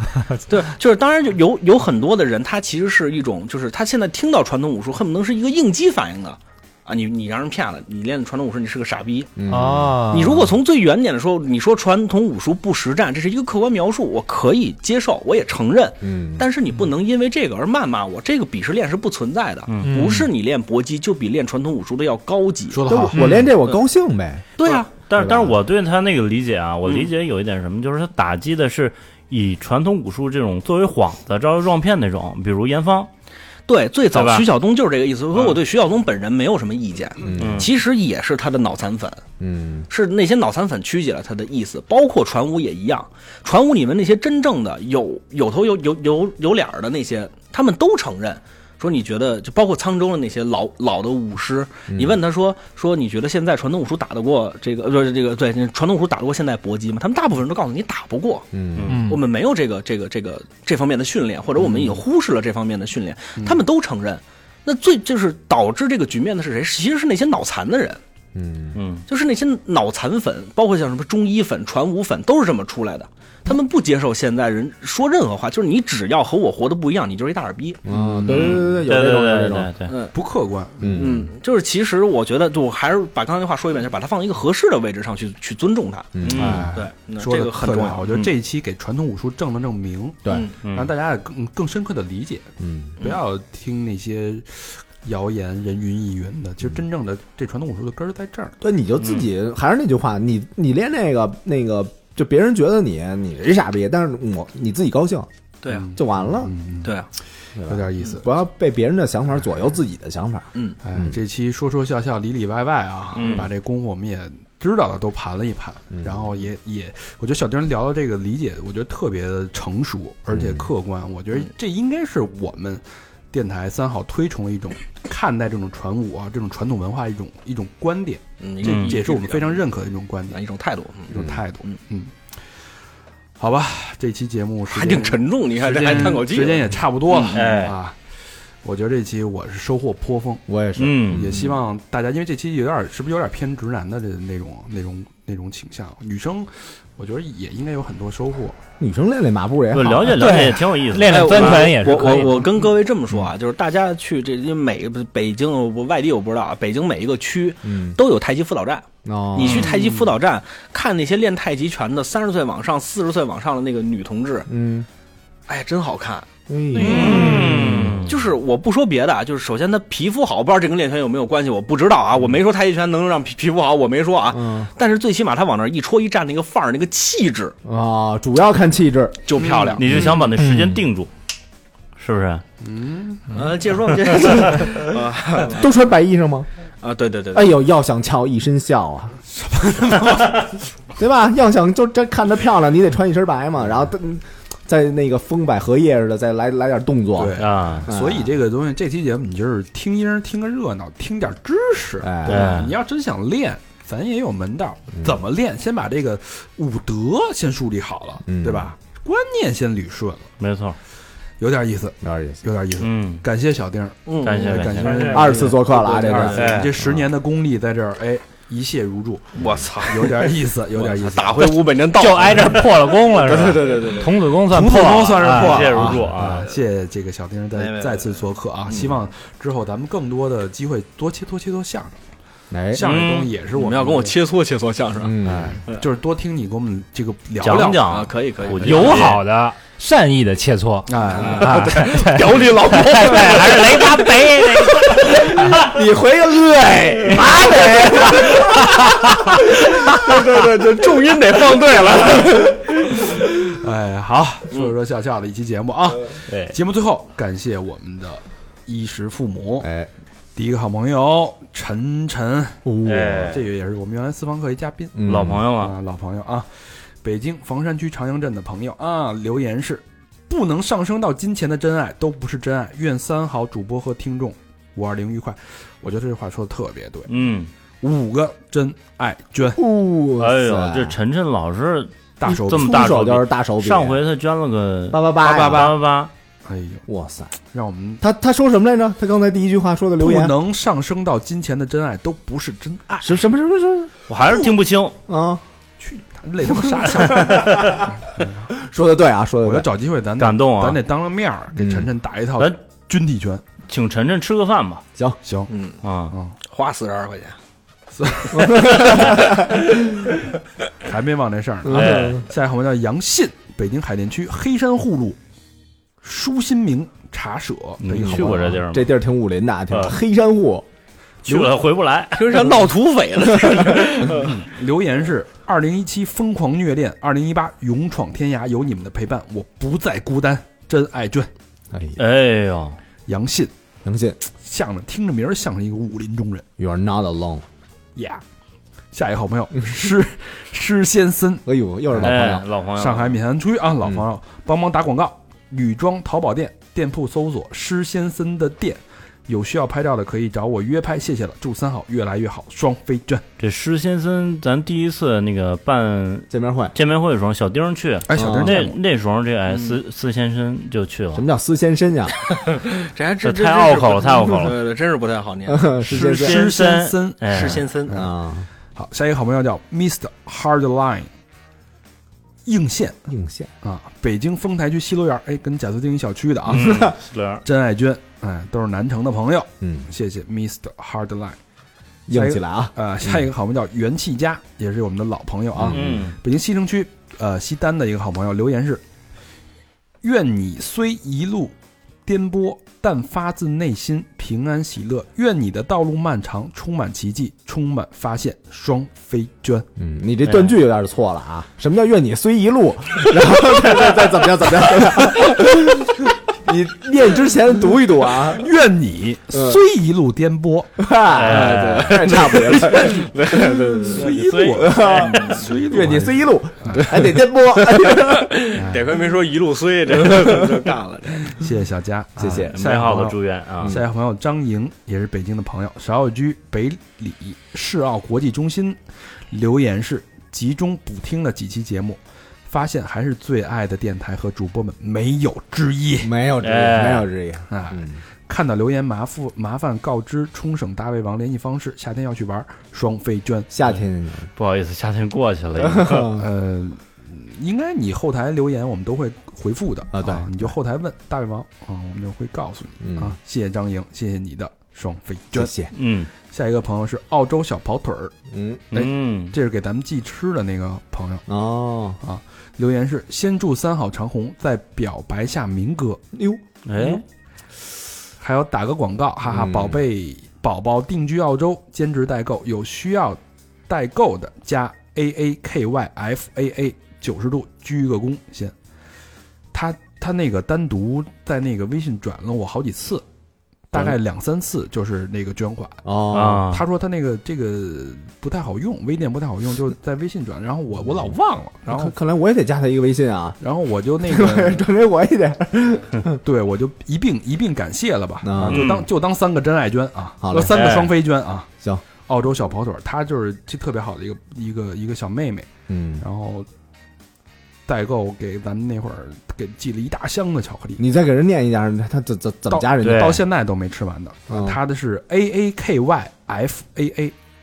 对，就是当然就有有很多的人，他其实是一种，就是他现在听到传统武术，恨不能是一个应激反应的啊！你你让人骗了，你练传统武术，你是个傻逼。嗯哦，你如果从最远点的说，你说传统武术不实战，这是一个客观描述，我可以接受，我也承认。嗯但是你不能因为这个而谩骂我，这个鄙视链是不存在的。不是你练搏击就比练传统武术的要高级。说的但好我，我练这我高兴呗，对啊，但对吧是但是我对他那个理解啊，我理解有一点什么，就是他打击的是以传统武术这种作为幌子招摇撞骗那种，比如严方，对，最早对吧徐晓东就是这个意思。所以我对徐晓东本人没有什么意见，嗯其实也是他的脑残粉，嗯是那些脑残粉曲解了他的意思，包括传武也一样。传武里面那些真正的有有头有有有有脸儿的那些，他们都承认。说你觉得就包括沧州的那些老老的武师，你问他说说你觉得现在传统武术打得过这个呃不是这个对传统武术打得过现代搏击吗？他们大部分人都告诉你打不过，嗯嗯我们没有这个这个这个这方面的训练，或者我嗯们已经忽视了这方面的训练，他们都承认。那最就是导致这个局面的是谁？其实是那些脑残的人，嗯嗯就是那些脑残粉，包括像什么中医粉、传武粉，都是这么出来的。他们不接受现在人说任何话，就是你只要和我活的不一样，你就是一大耳逼。嗯啊，对对对对，有对这对种有这对种对，对，不客观。嗯嗯，就是其实我觉得，就我还是把刚才那话说一遍，就把它放到一个合适的位置上去去尊重它。嗯哎，对，那说这的个很特重别要。好。我觉得这嗯一期给传统武术正了正名，对嗯让大家也更更深刻的理解，嗯不要听那些谣言人云亦云的。其嗯实真正的这传统武术的根儿在这儿。对，你就自己还是那句话，你你练那个那个，就别人觉得你你是一傻逼，但是我你自己高兴对啊，就完了，嗯，对啊，有点意思。不要被别人的想法左右自己的想法。嗯，哎嗯，这期说说笑笑，里里外外啊，嗯把这功夫我们也知道的都盘了一盘，嗯然后也也，我觉得小丁聊到这个理解，我觉得特别的成熟，而且客观。我觉得这应该是我们电台三好推崇的一种看待这种传武啊，这种传统文化一种一种观点，嗯，这嗯也是我们非常认可的一种观啊点，一种态度，嗯一种态度嗯。嗯，好吧，这期节目时 还间挺啊沉重，你看这时 还间叹口气，啊嗯时间也差不多了哎啊。我觉得这期我是收获颇丰。我也是，嗯也希望大家，因为这期有点儿是不是有点儿偏直男的这那种那种那种倾向，女生我觉得也应该有很多收获。女生练练马步也好我，了解了解，也挺有意思的。练练钻拳也是我可我以的。我跟各位这么说啊，就是大家去这因为每不北京我外地我不知道啊，北京每一个区嗯，都有太极辅导站。哦，你去太极辅导站看那些练太极拳的三十岁往上、四十岁往上的那个女同志，嗯，哎呀，真好看。哎，嗯，就是我不说别的啊，就是首先她皮肤好，我不知道这跟练拳有没有关系，我不知道啊，我没说太极拳能让皮皮肤好，我没说啊。嗯但是最起码她往那儿一戳一站，那个范儿、那个气质啊，主要看气质，就漂亮。你就想把那时间定住，是不是？呃，接着说，接着说。啊都穿白衣裳吗？啊，对对对，哎呦，要想俏一身笑啊，对吧？要想就真看着漂亮，你得穿一身白嘛，然后嗯在那个风摆荷叶似的，再来来点动作，对啊，嗯所以这个东西，这期节目你就是听音儿听个热闹，听点儿知识。哎嗯对吧对你要真想练，咱也有门道，怎么练？先把这个武德先树立好了，嗯对吧？观念先捋顺了。没错，有点意思，有点意思。有点意思。嗯，感谢小丁儿，嗯感谢感感觉谢，二次做客了啊，这对个对这十年的功力在这儿，哎，一泻如注，我操，有点意思，有点意思。打回五本真道，就挨着破了 功了，是吧？对对对对，童子功算童子破了，功算是哎破了谢谢如啊注啊，谢谢这个小丁儿没没再没再次做客啊！希望之后咱们更多的机会多切多切多相声，哎，相声东西也是我我们要跟我，切磋切磋相声嗯，就是多听你给我们这个聊讲聊，啊，讲可以可以，可以友好的、善意的 切磋，哎，啊，屌你老对，还是雷达北那 个你回个 累，妈的， 对对对，重音得放对了。哎，好，说说笑笑的一期节目啊。对节目最后感谢我们的衣食父母，哎，第一个好朋友晨晨，哎这个也是我们原来私房课一嘉宾嗯老朋友了，啊，老朋友啊，北京房山区长阳镇的朋友啊，留言是不能上升到金钱的真爱都不是真爱，愿三好主播和听众五二零愉快。我觉得这句话说的特别对，嗯，五个真爱捐，哇哎呦，塞这晨晨老师大手笔这么大出手笔哦就是大手笔，上回他捐了个八八八八呀八，八八，哎呦，哇塞，让我们他他说什么来着？他刚才第一句话说的留不言能上升到金钱的真爱都不是真爱。什什么什么什么我还是听不清，啊？去你妈，累他妈傻 笑！说的对啊，说我要的对，找机会，咱得感动嗯咱啊！得当着面儿给晨晨打一套咱军体拳。请晨晨吃个饭吧，行，嗯，啊，花四十二块钱，还没忘这事儿呢。哎，下一个好朋友叫杨信，北京海淀区黑山户路舒心明茶舍的一你个好去朋过友这啊。地儿吗？这地儿挺武林的啊，挺呃黑山户，去了回不来，听上闹土匪了。留言是：二零一七疯狂虐恋，二零一八勇闯天涯，有你们的陪伴，我不再孤单。真爱卷，哎呀， 哎呦，杨信，能信像着听着名儿像是一个武林中人 You're not alone，呀。下一个好朋友施施先森，哎呦，又是老朋哎，友，老朋友，嗯上海闵行区啊，老朋友，帮忙打广告，女装淘宝店店铺搜索“施先森的店”，有需要拍照的可以找我约拍，谢谢了。祝三好越来越好，双飞卷。这施先森，咱第一次那个办见面会。见面会的时候，小丁儿去，哎，小丁哦那见过嗯那时候这哎司司先生就去了什，么叫思先身呀？这还这真太拗口了太拗口了对对，真是不太好念。施先施先森森，哎是，先森，身啊，好，下哎一个好朋友叫 Mr. Hardline，应县应县啊，北京丰台区西楼园，哎，跟贾斯汀一小区的啊。 嗯对儿真爱娟，哎，都是南城的朋友，嗯，谢谢 Mr. Hardline。硬起来啊！呃，下一个好朋友叫元气家，也是我们的老朋友啊。嗯，北京西城区呃西单的一个好朋友留言是：愿你虽一路颠簸，但发自内心平安喜乐。愿你的道路漫长，充满奇迹，充满发现。双飞娟，嗯，你这断句有点错了啊！什么叫愿你虽一路， 然后再再再怎么样怎么样怎么样？ 你念之前读一读啊！ 愿你虽一路颠簸，嗯哎，对，差不多了。虽一路虽一路，愿你虽一路，还得颠簸。哎得亏没说一路衰，这就干了。这谢谢小佳，谢谢啊嗯下美一个好朋的友嗯祝愿啊，下一个朋友张莹也是北京的朋友，芍药居北里市奥国际中心留言是集中补听了几期节目，发现还是最爱的电台和主播们没有之一没有之一，哎没有之一。啊！嗯，看到留言麻烦麻烦告知冲绳大胃王联系方式，夏天要去玩双飞娟。夏天不好意思，夏天过去了已经，啊呃，应该你后台留言我们都会回复的啊对你就后台问大胃王啊，我们就会告诉你嗯啊。谢谢张莹，谢谢你的双飞娟谢。谢。 嗯下一个朋友是澳洲小跑腿儿，嗯，哎嗯，这是给咱们寄吃的那个朋友哦，留言是：先祝三好长虹在表白下民歌，哟，哎，还有打个广告，哈哈，嗯宝贝宝宝定居澳洲，兼职代购，有需要代购的加 A A K Y F A A 九十度鞠一个躬先。他他那个单独在那个微信转了我好几次，大概两三次，就是那个捐款。哦，啊，他说他那个这个不太好用，微店不太好 用，就在微信转。然后我我老嗯忘了，然后看看来我也得加他一个微信啊。然后我就那个证明我也得。 对我就一并一并感谢了吧，啊啊就当就当三个真爱捐啊，好嘞呃三个哎双飞捐啊。行，澳洲小跑腿儿，她就是这特别好的一个一个一个小妹妹，嗯，然后代购给咱们那会儿给寄了一大箱子巧克力，你再给人念一下，他怎怎怎么加人家对到现在都没吃完的。嗯他的是 A A K Y F A A，